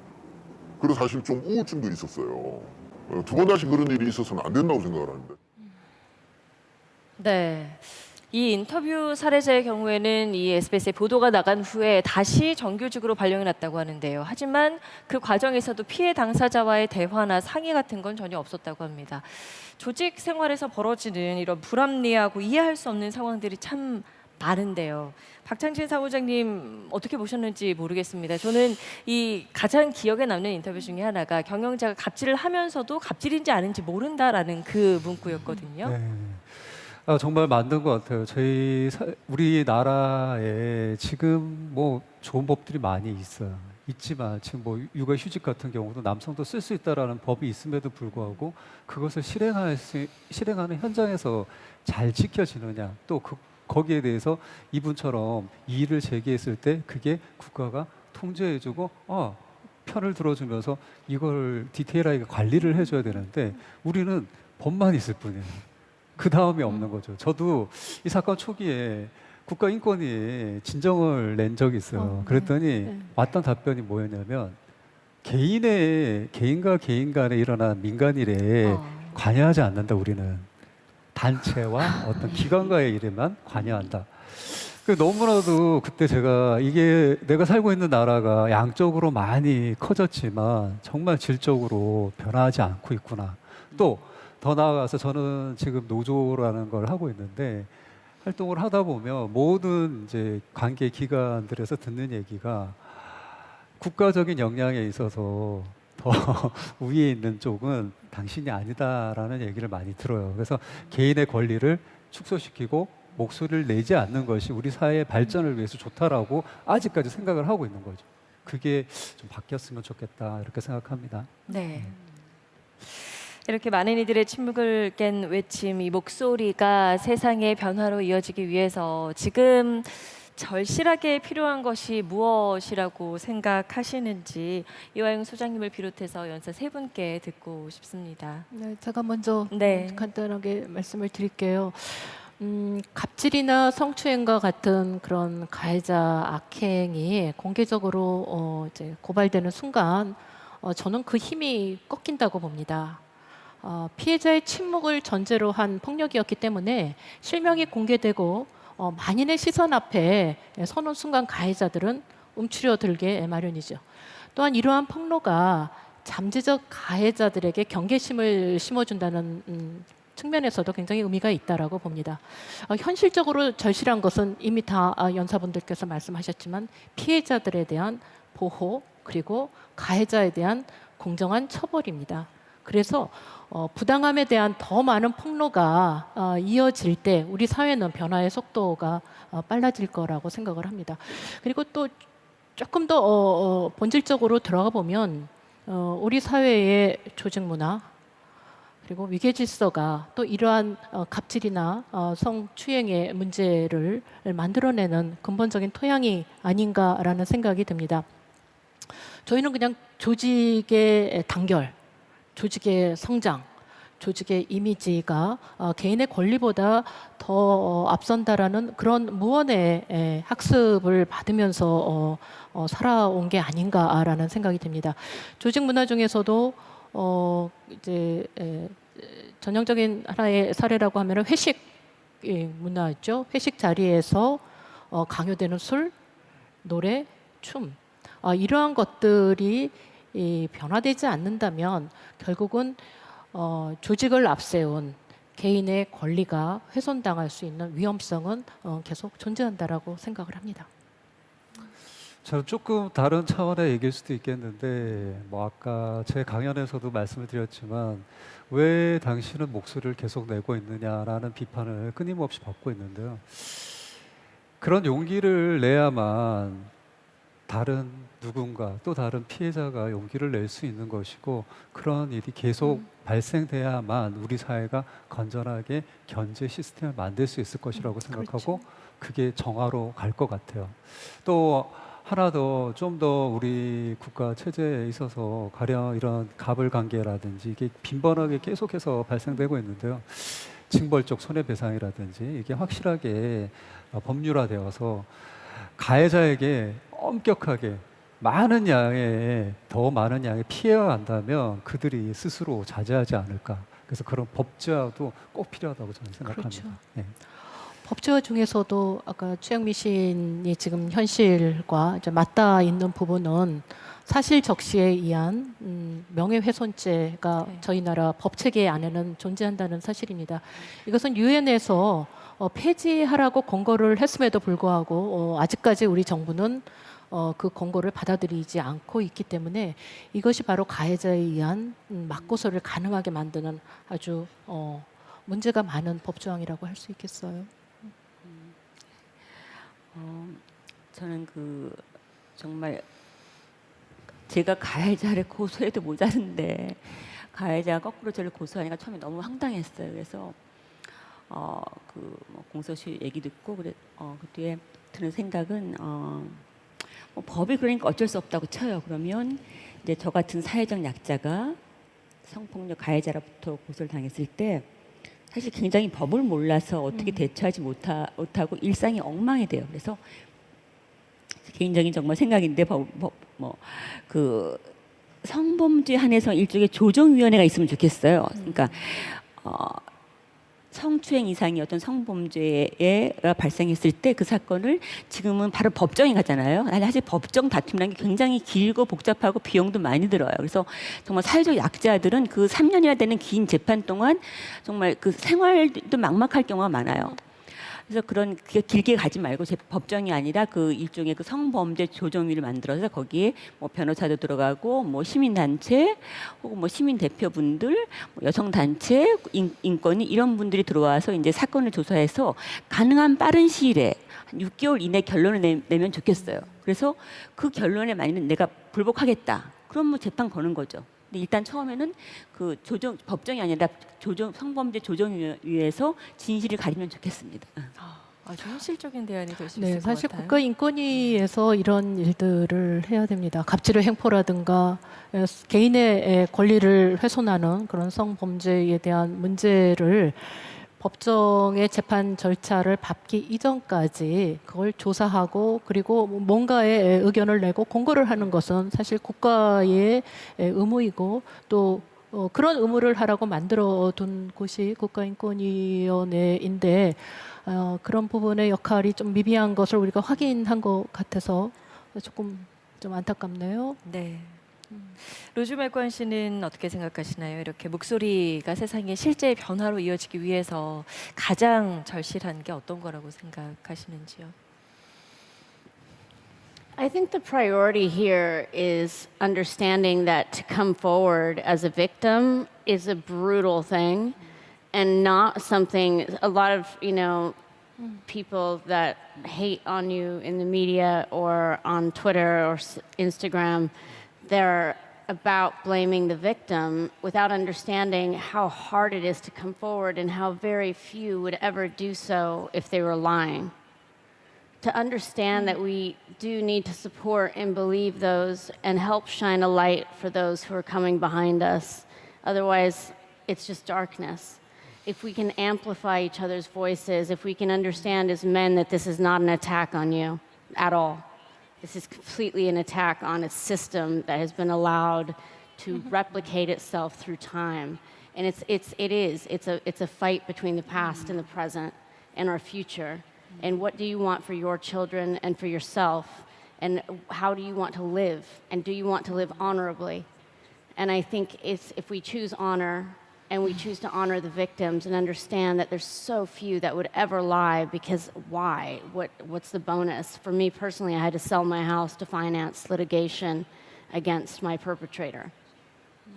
그래서 사실 좀 우울증도 있었어요. 어, 두번 다시 그런 일이 있어서는 안 된다고 생각을 하는데. 네. 이 인터뷰 사례자의 경우에는 이 SBS에 보도가 나간 후에 다시 정규직으로 발령이 났다고 하는데요. 하지만 그 과정에서도 피해 당사자와의 대화나 상의 같은 건 전혀 없었다고 합니다. 조직 생활에서 벌어지는 이런 불합리하고 이해할 수 없는 상황들이 참 많은데요. 박창진 사무장님 어떻게 보셨는지 모르겠습니다. 저는 이 가장 기억에 남는 인터뷰 중에 하나가 경영자가 갑질을 하면서도 갑질인지 아닌지 모른다라는 그 문구였거든요. 네. 아, 정말 맞는 것 같아요. 저희 사- 우리나라에 지금 뭐 좋은 법들이 많이 있어요. 있지만 지금 뭐 육아휴직 같은 경우도 남성도 쓸 수 있다라는 법이 있음에도 불구하고 그것을 실행할 수, 실행하는 현장에서 잘 지켜지느냐 또 그, 거기에 대해서 이분처럼 이의를 제기했을 때 그게 국가가 통제해주고 어, 편을 들어주면서 이걸 디테일하게 관리를 해줘야 되는데 우리는 법만 있을 뿐이에요. 그 다음이 없는 거죠. 저도 이 사건 초기에 국가인권위 진정을 낸 적이 있어요. 어, 네. 그랬더니 네. 왔던 답변이 뭐였냐면 개인의 개인과 개인 간에 일어난 민간일에 어. 관여하지 않는다. 우리는 단체와 어떤 기관과의 일에만 관여한다. 그 너무나도 그때 제가 이게 내가 살고 있는 나라가 양적으로 많이 커졌지만 정말 질적으로 변하지 않고 있구나. 또 더 나아가서 저는 지금 노조라는 걸 하고 있는데 활동을 하다 보면 모든 이제 관계 기관들에서 듣는 얘기가 국가적인 역량에 있어서 더 위에 있는 쪽은 당신이 아니다라는 얘기를 많이 들어요. 그래서 개인의 권리를 축소시키고 목소리를 내지 않는 것이 우리 사회의 발전을 위해서 좋다라고 아직까지 생각을 하고 있는 거죠. 그게 좀 바뀌었으면 좋겠다 이렇게 생각합니다. 네. 이렇게 많은 이들의 침묵을 깬 외침, 이 목소리가 세상의 변화로 이어지기 위해서 지금 절실하게 필요한 것이 무엇이라고 생각하시는지 이화영 소장님을 비롯해서 연사 세 분께 듣고 싶습니다. 네, 제가 먼저 네. 간단하게 말씀을 드릴게요. 음, 갑질이나 성추행과 같은 그런 가해자 악행이 공개적으로 어, 이제 고발되는 순간 어, 저는 그 힘이 꺾인다고 봅니다. 어, 피해자의 침묵을 전제로 한 폭력이었기 때문에 실명이 공개되고 어, 만인의 시선 앞에 서는 순간 가해자들은 움츠려들게 마련이죠. 또한 이러한 폭로가 잠재적 가해자들에게 경계심을 심어준다는 음, 측면에서도 굉장히 의미가 있다라고 봅니다. 어, 현실적으로 절실한 것은 이미 다 아, 연사분들께서 말씀하셨지만 피해자들에 대한 보호 그리고 가해자에 대한 공정한 처벌입니다. 그래서 어, 부당함에 대한 더 많은 폭로가 어, 이어질 때 우리 사회는 변화의 속도가 어, 빨라질 거라고 생각을 합니다. 그리고 또 조금 더 어, 어, 본질적으로 들어가 보면 어, 우리 사회의 조직 문화 그리고 위계 질서가 또 이러한 어, 갑질이나 어, 성추행의 문제를 만들어내는 근본적인 토양이 아닌가라는 생각이 듭니다. 저희는 그냥 조직의 단결, 조직의 성장, 조직의 이미지가 어, 개인의 권리보다 더 어, 앞선다라는 그런 무언의 에, 학습을 받으면서 어, 어, 살아온 게 아닌가라는 생각이 듭니다. 조직 문화 중에서도 어, 이제 에, 전형적인 하나의 사례라고 하면 회식 예, 문화였죠. 회식 자리에서 어, 강요되는 술, 노래, 춤 어, 이러한 것들이 이, 변화되지 않는다면 결국은 어, 조직을 앞세운 개인의 권리가 훼손당할 수 있는 위험성은 어, 계속 존재한다라고 생각을 합니다. 저는 조금 다른 차원의 얘기일 수도 있겠는데 뭐 아까 제 강연에서도 말씀을 드렸지만 왜 당신은 목소리를 계속 내고 있느냐라는 비판을 끊임없이 받고 있는데요. 그런 용기를 내야만 다른 누군가 또 다른 피해자가 용기를 낼 수 있는 것이고 그런 일이 계속 발생돼야만 우리 사회가 건전하게 견제 시스템을 만들 수 있을 것이라고 생각하고 그게 정화로 갈 것 같아요. 또 하나 더 좀 더 우리 국가 체제에 있어서 가령 이런 갑을 관계라든지 이게 빈번하게 계속해서 발생되고 있는데요. 징벌적 손해배상이라든지 이게 확실하게 어, 법률화되어서 가해자에게 엄격하게 많은 양의 더 많은 양의 피해가 간다면 그들이 스스로 자제하지 않을까. 그래서 그런 법제화도 꼭 필요하다고 저는 생각합니다. 그렇죠. 네. 법제화 중에서도 아까 최영미 시인이 지금 현실과 이제 맞닿아 있는 부분은 사실 적시에 의한 음, 명예훼손죄가 네. 저희 나라 법 체계 안에는 존재한다는 사실입니다. 이것은 유엔에서 어, 폐지하라고 권고를 했음에도 불구하고 어, 아직까지 우리 정부는 어, 그 권고를 받아들이지 않고 있기 때문에 이것이 바로 가해자에 의한 음, 맞고소를 가능하게 만드는 아주 어, 문제가 많은 법조항이라고 할 수 있겠어요. 어, 저는 그 정말 제가 가해자를 고소해도 모자른데 가해자가 거꾸로 저를 고소하니까 처음에 너무 황당했어요. 그래서 어그뭐 공소시 얘기 듣고 그래 어그 뒤에 드는 생각은 어. 뭐 법이 그러니까 어쩔 수 없다고 쳐요. 그러면 이제 저 같은 사회적 약자가 성폭력 가해자로부터 고소를 당했을 때 사실 굉장히 법을 몰라서 어떻게 대처하지 못하, 못하고 일상이 엉망이 돼요. 그래서 개인적인 정말 생각인데 뭐그 성범죄 한해서 일종의 조정위원회가 있으면 좋겠어요. 그러니까 어, 성추행 이상의 어떤 성범죄가 발생했을 때 그 사건을 지금은 바로 법정에 가잖아요. 사실 법정 다툼이라는 게 굉장히 길고 복잡하고 비용도 많이 들어요. 그래서 정말 사회적 약자들은 그 3년이나 되는 긴 재판 동안 정말 그 생활도 막막할 경우가 많아요. 그래서 그런 그 길게 가지 말고 제 법정이 아니라 그 일종의 그 성범죄 조정위를 만들어서 거기에 뭐 변호사도 들어가고 뭐 시민 단체 혹은 뭐 시민 대표분들, 뭐 여성 단체, 인, 인권위 이런 분들이 들어와서 이제 사건을 조사해서 가능한 빠른 시일에 한 6개월 이내 결론을 내, 내면 좋겠어요. 그래서 그 결론에 만약에 내가 불복하겠다. 그럼 뭐 재판 거는 거죠. 근데 일단 처음에는 그 조정 법정이 아니라 조정 성범죄 조정위에서 진실을 가리면 좋겠습니다. 아주 현실적인 대안이 될수 네, 있을 사실 것 같아요. 국가인권위에서 이런 일들을 해야 됩니다. 갑질의 횡포라든가 에, 개인의 에, 권리를 훼손하는 그런 성범죄에 대한 문제를 법정의 재판 절차를 밟기 이전까지 그걸 조사하고 그리고 뭔가의 의견을 내고 공고를 하는 것은 사실 국가의 에, 의무이고 또 어, 그런 의무를 하라고 만들어 둔 곳이 국가인권위원회인데 어, 그런 부분의 역할이 좀 미비한 것을 우리가 확인한 것 같아서 조금 좀 안타깝네요. 네. 로즈 맥관 씨는 어떻게 생각하시나요? 이렇게 목소리가 세상의 실제 변화로 이어지기 위해서 가장 절실한 게 어떤 거라고 생각하시는지요? I think the priority here is understanding that to come forward as a victim is a brutal thing and not something a lot of, you know, people that hate on you in the media or on Twitter or Instagram, they're about blaming the victim without understanding how hard it is to come forward and how very few would ever do so if they were lying to understand that we do need to support and believe those and help shine a light for those who are coming behind us. Otherwise, it's just darkness. If we can amplify each other's voices, if we can understand as men that this is not an attack on you at all, this is completely an attack on a system that has been allowed to mm-hmm. replicate itself through time. And it's, it's, it is. It's a, it's a fight between the past mm-hmm. and the present and our future. Mm-hmm. And what do you want for your children and for yourself? And how do you want to live? And do you want to live honorably? And I think it's, if we choose honor and we choose to honor the victims and understand that there's so few that would ever lie because why? What, what's the bonus? For me personally, I had to sell my house to finance litigation against my perpetrator.